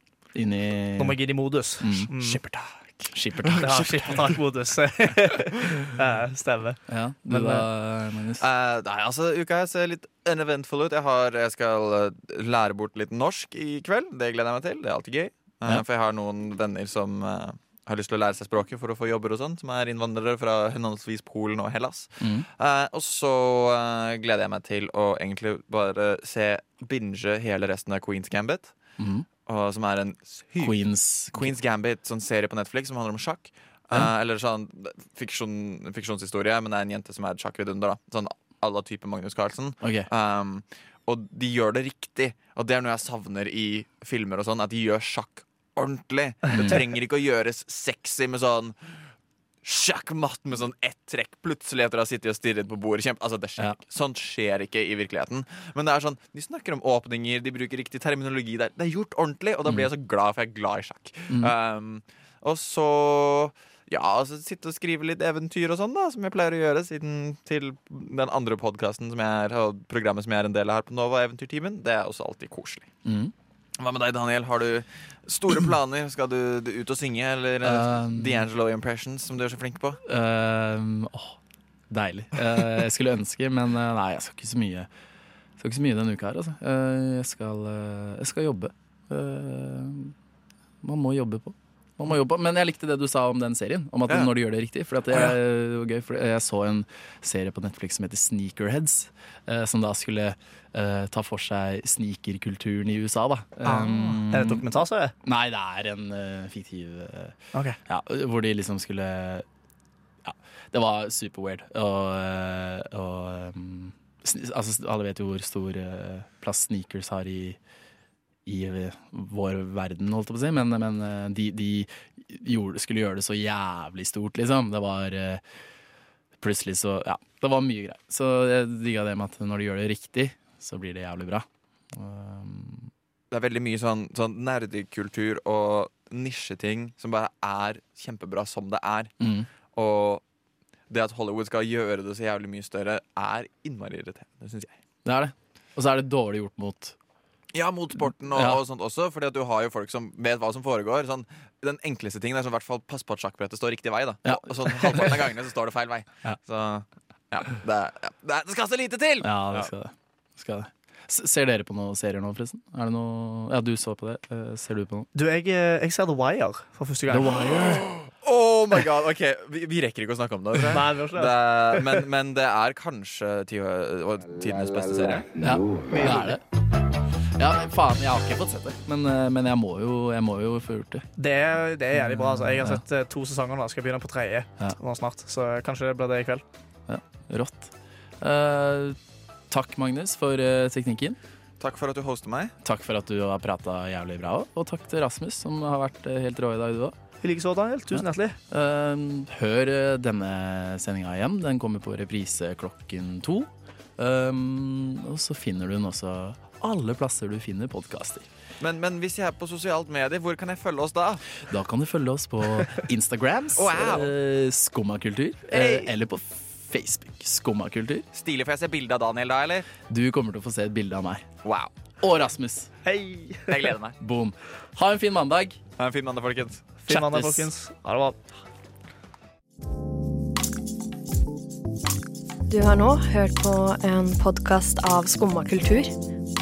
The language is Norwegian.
Inni Nå må jeg inn i modus. mm. Mm. Skippertak. Skippertak. Ja, skippertakmodus. Ja, Stemmer. Ja, du Men, da, Magnus? Eh, nei, altså, uka her ser litt uneventful ut. Jeg, har, jeg skal eh, lære bort litt norsk i kveld. Det gleder jeg meg til. Det er alltid gøy. Eh, Ja. For jeg har noen venner som eh, har lyst til å lære seg språket for å få jobber og sånn, som er innvandrere fra henholdsvis Polen og Hellas. Mm. Eh, og så eh, gleder jeg meg til å egentlig bare se binge hele resten av Queens Gambit. Mm. Og, som er en Queens Queens Gambit, sånn serie på Netflix som handler om sjakk. Eh, eller sånn fiksjon, fiksjonshistorie, men det er en jente som er sjakkvidunder. Sånn à la type Magnus Carlsen. Okay. Um, og de gjør det riktig. Og det er noe jeg savner i filmer og sånn, at de gjør sjakk ordentlig. Det trenger ikke å gjøres sexy med sånn sjakkmatt med sånn ett trekk plutselig etter å ha sittet og stirret på bordet. Kjempe, altså det skjer Ja. Sånt skjer ikke i virkeligheten. Men det er sånn, de snakker om åpninger, de bruker riktig terminologi. Det er, det er gjort ordentlig, og da blir jeg så glad, for jeg er glad i sjakk. Um, og så ja, altså sitte og skrive litt eventyr og sånn, da, som jeg pleier å gjøre siden til den andre podkasten og programmet som jeg er en del av her på Nova, Eventyrtimen. Det er også alltid koselig. Mhm. Hva med deg, Daniel? Har du store planer? Skal du, du ut og synge, eller uh, Um, D'Angelo Impressions, som du er så flink på? Um, åh, deilig. Uh, jeg skulle ønske, men uh, nei, jeg skal ikke så mye Jeg skal ikke så mye denne uka her, altså. Uh, jeg, skal, eh, jeg skal jobbe. Eh, man må jobbe på. Man må jobbe på. Men jeg likte det du sa om den serien. Om at Ja. når du gjør det riktig. For at det er gøy, for jeg så en serie på Netflix som heter Sneakerheads. eh, som da skulle eh, ta for seg sneakerkulturen i USA, da. Um, Er det et dokumentarserie? Nei, det er en uh, fiktiv uh, okay. ja, hvor de liksom skulle Ja, det var super weird. Og, eh, og um, altså, Alle vet jo hvor stor uh, plass sneakers har i, i vår verden, holdt jeg på å si. Men, men eh, de, de gjorde, skulle gjøre det så jævlig stort, liksom. Det var eh, Plutselig så Ja, det var mye greier. Så jeg digga det med at når de gjør det riktig, så blir det jævlig bra. Um, Det er veldig mye sånn, sånn nerdekultur og nisjeting som bare er kjempebra som det er. mm. Og det at Hollywood skal gjøre det så jævlig mye større, er innmari irriterende, syns jeg. Det er det. Og så er det dårlig gjort mot Ja, mot sporten og, Ja. og sånt også, fordi at du har jo folk som vet hva som foregår. Sånn, den enkleste tingen er sånn, i hvert fall pass på at sjakkbrettet står riktig vei. da Ja. Og sånn halvparten av gangene så står det feil vei. Ja. Så ja, det, ja, det, det skal så lite til! Ja, det skal det. Skal det. Ser dere på noen serier nå, forresten? Er det noe Ja, du så på det. Eh, ser du på noe? Du, jeg, eh, jeg ser The Wire for første gang. The Wire Oh my god, ok Vi, vi rekker ikke å snakke om det. Nei, det det. men, men det er kanskje ti- tidenes beste serie. Ja, det er det. Ja, faen, jeg har ikke fått sett det. Men, eh, men jeg, må jo, jeg må jo få gjort det. Det er, det er jævlig bra. Altså. Jeg har sett eh, to sesonger nå. Skal begynne på tredje Ja. nå snart. Så kanskje det blir det i kveld. Ja, Rått. Eh, takk, Magnus, for eh, teknikken. Takk for at du hoster meg. Takk for at du har prata jævlig bra òg. Og takk til Rasmus, som har vært eh, helt rå i dag, du òg. I likeså, Daniel. Tusen hjertelig. hør eh, denne sendinga igjen. Den kommer på reprise klokken to. Um, og så finner du den også alle plasser du finner podkaster. Men, men hvis jeg er på sosialt medie, hvor kan jeg følge oss da? Da kan du følge oss på Instagrams, Wow. eh, Skummakultur, Hey. eh, eller på Facebook, Skummakultur. Stilig, får jeg se bilde av Daniel da, eller? Du kommer til å få se et bilde av meg. Wow. Og Rasmus. Hei! Jeg gleder meg. Boom. Ha en fin mandag. Ha en fin mandag, folkens. Fin mandag, folkens. Ha det bra. Du har nå hørt på en podkast av Skumma kultur.